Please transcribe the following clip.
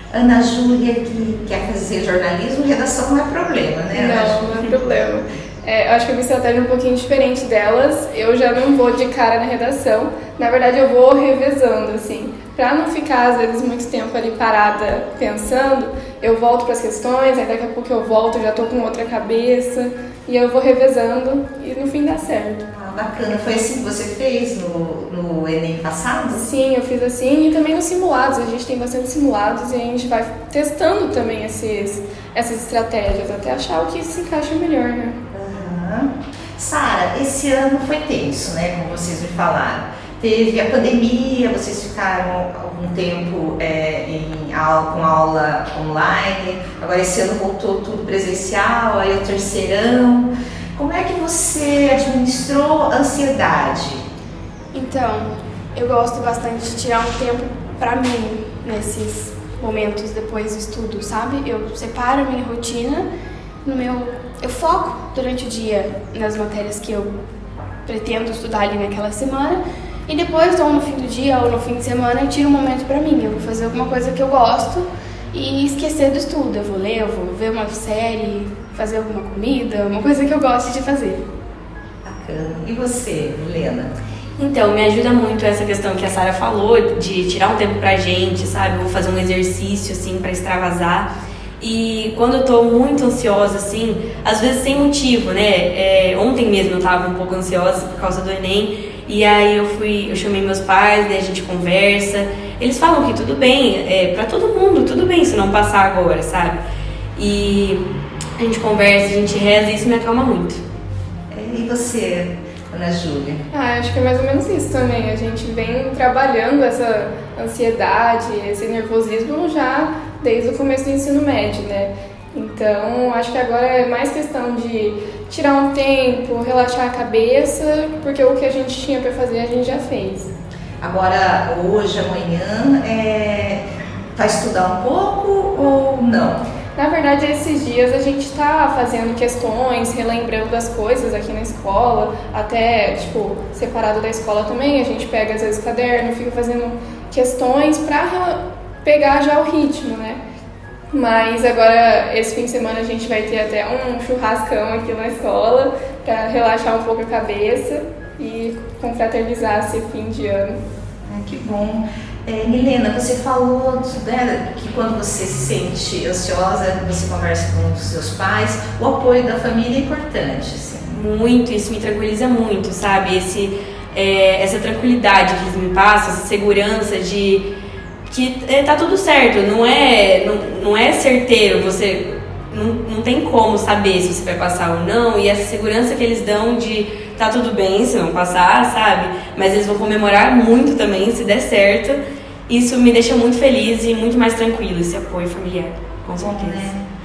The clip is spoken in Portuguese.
Ana Júlia, que quer fazer jornalismo, redação não é problema, né? Não, não é problema. É, eu acho que a minha estratégia é um pouquinho diferente delas. Eu já não vou de cara na redação. Na verdade, eu vou revezando, assim. Pra não ficar, às vezes, muito tempo ali parada pensando, eu volto para as questões, aí daqui a pouco eu volto, já tô com outra cabeça. E eu vou revezando e no fim dá certo. Ah, bacana. Foi assim que você fez no, no Enem passado? Sim, eu fiz assim e também nos simulados. A gente tem bastante simulados e a gente vai testando também esses, essas estratégias até achar o que se encaixa melhor, né? Uhum. Sara, esse ano foi tenso, né? Como vocês me falaram. Teve a pandemia, vocês ficaram algum tempo é, em com aula online, agora esse ano voltou tudo presencial, aí o terceirão. Como é que você administrou a ansiedade? Então, eu gosto bastante de tirar um tempo para mim nesses momentos depois do estudo, sabe? Eu separo a minha rotina no meu. Eu foco durante o dia nas matérias que eu pretendo estudar ali naquela semana e depois, ou no fim do dia, ou no fim de semana, eu tiro um momento pra mim. Eu vou fazer alguma coisa que eu gosto e esquecer do estudo. Eu vou ler, eu vou ver uma série, fazer alguma comida, uma coisa que eu gosto de fazer. Bacana. E você, Helena? Então, me ajuda muito essa questão que a Sara falou, de tirar um tempo pra gente, sabe? Vou fazer um exercício, assim, para extravasar. E quando eu tô muito ansiosa, assim, às vezes sem motivo, né? É, ontem mesmo eu tava um pouco ansiosa por causa do Enem. E aí eu fui, eu chamei meus pais, daí a gente conversa. Eles falam que tudo bem, é para todo mundo, tudo bem se não passar agora, sabe? E a gente conversa, a gente reza e isso me acalma muito. É, e você, Ana Júlia? Ah, acho que é mais ou menos isso também. A gente vem trabalhando essa ansiedade, esse nervosismo já desde o começo do ensino médio, né? Então, acho que agora é mais questão de tirar um tempo, relaxar a cabeça, porque o que a gente tinha para fazer a gente já fez. Agora, hoje, amanhã, é... vai estudar um pouco ou não? Na verdade, esses dias a gente está fazendo questões, relembrando as coisas aqui na escola, até, tipo, separado da escola também, a gente pega às vezes caderno, fica fazendo questões para pegar já o ritmo, né? Mas agora, esse fim de semana, a gente vai ter até um churrascão aqui na escola para relaxar um pouco a cabeça e confraternizar esse fim de ano. Ah, que bom. É, Milena, você falou né, que quando você se sente ansiosa, você conversa com os seus pais, o apoio da família é importante. Assim. Muito, isso me tranquiliza muito, sabe? Esse, é, essa tranquilidade que eles me passam, essa segurança de que é, tá tudo certo, não é, não, não é certeiro, você não, não tem como saber se você vai passar ou não, e essa segurança que eles dão de tá tudo bem se não passar, sabe? Mas eles vão comemorar muito também se der certo. Isso me deixa muito feliz e muito mais tranquilo, esse apoio familiar, com certeza. Né?